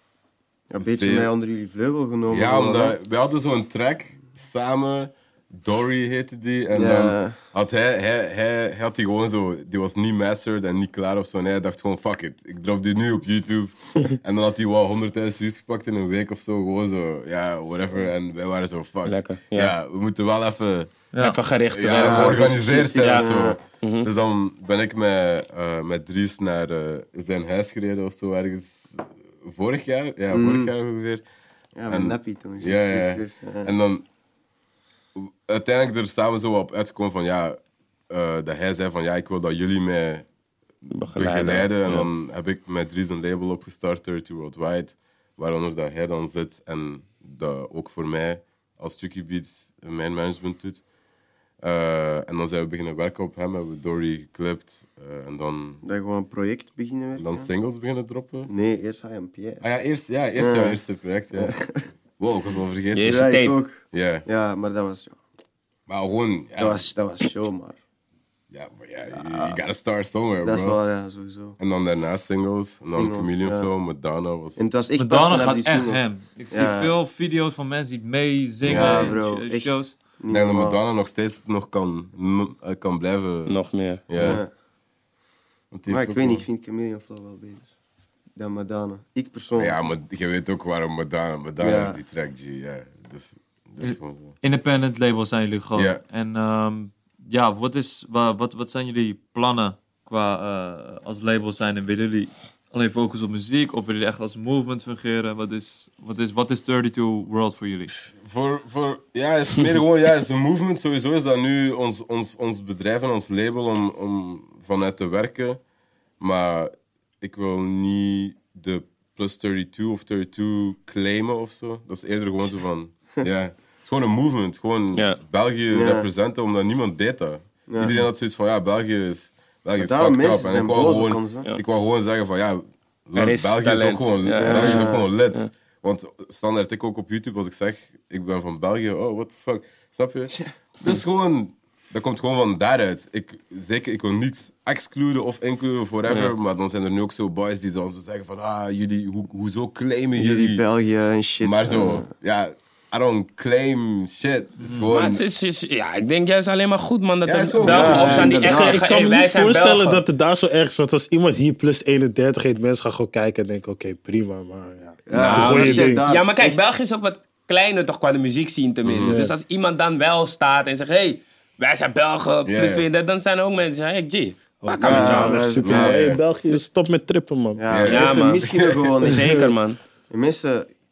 Ja, een beetje Veel. mij onder jullie vleugel genomen. Ja, wel, hè? omdat we hadden zo'n track samen. Dory heette die. En Ja. dan had hij, hij, hij, hij had die gewoon zo. Die was niet mastered en niet klaar of zo. En hij dacht gewoon: fuck it, ik drop die nu op YouTube. en dan had hij wel 100.000 views gepakt in een week of zo. Gewoon zo, ja, whatever. En wij waren zo: fuck. Lekker, ja. Ja, we moeten wel even Ja. Even gericht. ja, eh, georganiseerd zijn Ja. of zo. Dus dan ben ik met, eh, met Dries naar eh, zijn huis gereden of zo. Ergens vorig jaar. Ja, vorig jaar ongeveer. Ja, met En- Nappie toen. Ja, ja. Juist, juist, juist, ja. En dan uiteindelijk er samen zo op uitgekomen van ja, eh, dat hij zei van ja, ik wil dat jullie mij Begeleiden. begeleiden. En Ja. dan heb ik met Dries een label opgestart, 30 Worldwide, waaronder dat hij dan zit en dat ook voor mij als Chucky Beats mijn management doet. Eh, en dan zijn we beginnen werken op hem, hebben we Dory geklipt eh, en dan, Dat gewoon een project beginnen en werken. dan ja. singles beginnen droppen. Nee, eerst hij en Pierre. Ah ja, eerst, ja, eerst jouw eerste project. Ja. Wow, ik was al vergeten. Jezus. Eerste ja, ik tape. ook. Ja, Ja, maar dat was, maar gewoon... ja, dat was, dat was show, maar. Ja, maar ja, you- you gotta start somewhere, Dat is bro. wel, ja, sowieso. En dan daarna singles. En dan Singles, Chameleon ja. Flow, Madonna was... En het was echt Madonna pas vanaf gaat die echt singles. hem. Ik Ja. zie veel video's van mensen die meezingen Ja, in bro, sh- echt. shows. Ik Niet denk dat normaal. Madonna nog steeds nog kan, no- eh, kan blijven. Nog meer. Ja. Ja. want die Maar eh, heeft ik ook weet niet, wel- ik vind Chameleon Flow wel beter. Dan Madonna. Ik persoonlijk. Ja, maar je weet ook waarom Madonna... Madonna Ja. is die track, G. Ja, dus... dus gewoon zo. Independent labels zijn jullie gewoon. Ja. En ehm, ja, wat, is, wa- wat, wat zijn jullie plannen qua eh, als labels zijn? En willen jullie alleen focussen op muziek of willen jullie echt als movement fungeren? Wat is, wat is, wat is 32 World voor jullie? Voor, voor, ja, het is meer gewoon, ja, het is een movement. Sowieso is dat nu ons, ons, ons bedrijf en ons label om, om vanuit te werken. Maar ik wil niet de plus 32 of 32 claimen of zo. Dat is eerder gewoon zo van, ja. Het is gewoon een movement. Gewoon Ja. België Ja. representen, omdat niemand deed dat. Iedereen had zoiets van, ja, België is, België is daarom fucked up. mensen En zijn ik wou, boos op gewoon, ons, hè. Ja. ik wou gewoon zeggen van, ja, Er is België is talent. ook gewoon, Ja. België is ook Ja. gewoon lid. Want standaard ik ook op YouTube als ik zeg, ik ben van België, oh, what the fuck. Snap je? Dat is gewoon, dat komt gewoon van daaruit. Ik, zeker, ik wil niets excluden of includen forever, maar dan zijn er nu ook zo boys die dan zo zeggen van, ah, jullie, hoe hoezo claimen jullie? Jullie België en shit. maar eh, zo, ja, I don't claim shit. Het is Maar gewoon... het is, is- ja, ik denk juist alleen maar goed, man. Dat Ja, er is ook- Belgen ja, opstaan die inderdaad. echt Ja, zeggen, ik kan hey, me wij niet zijn voorstellen Belgen. dat het daar zo erg is. Want als iemand hier plus 31 heet, mensen gaan gewoon kijken en denken, oké, prima, maar ja. Ja, Goeie omdat jij ding. daar Ja, maar kijk, echt- België is ook wat kleiner toch qua de muziek zien tenminste. Dus als iemand dan wel staat en zegt, hey, wij zijn Belgen, plus Ja, ja. 32, dan zijn er ook mensen die zeggen, hey, G, waar kan Ja, met jou? maar ja, super. ja, man. ja. Hey, België, stop met trippen, man. Ja, Ja, mensen man. misschien gewoon. Zeker, man. En Mensen,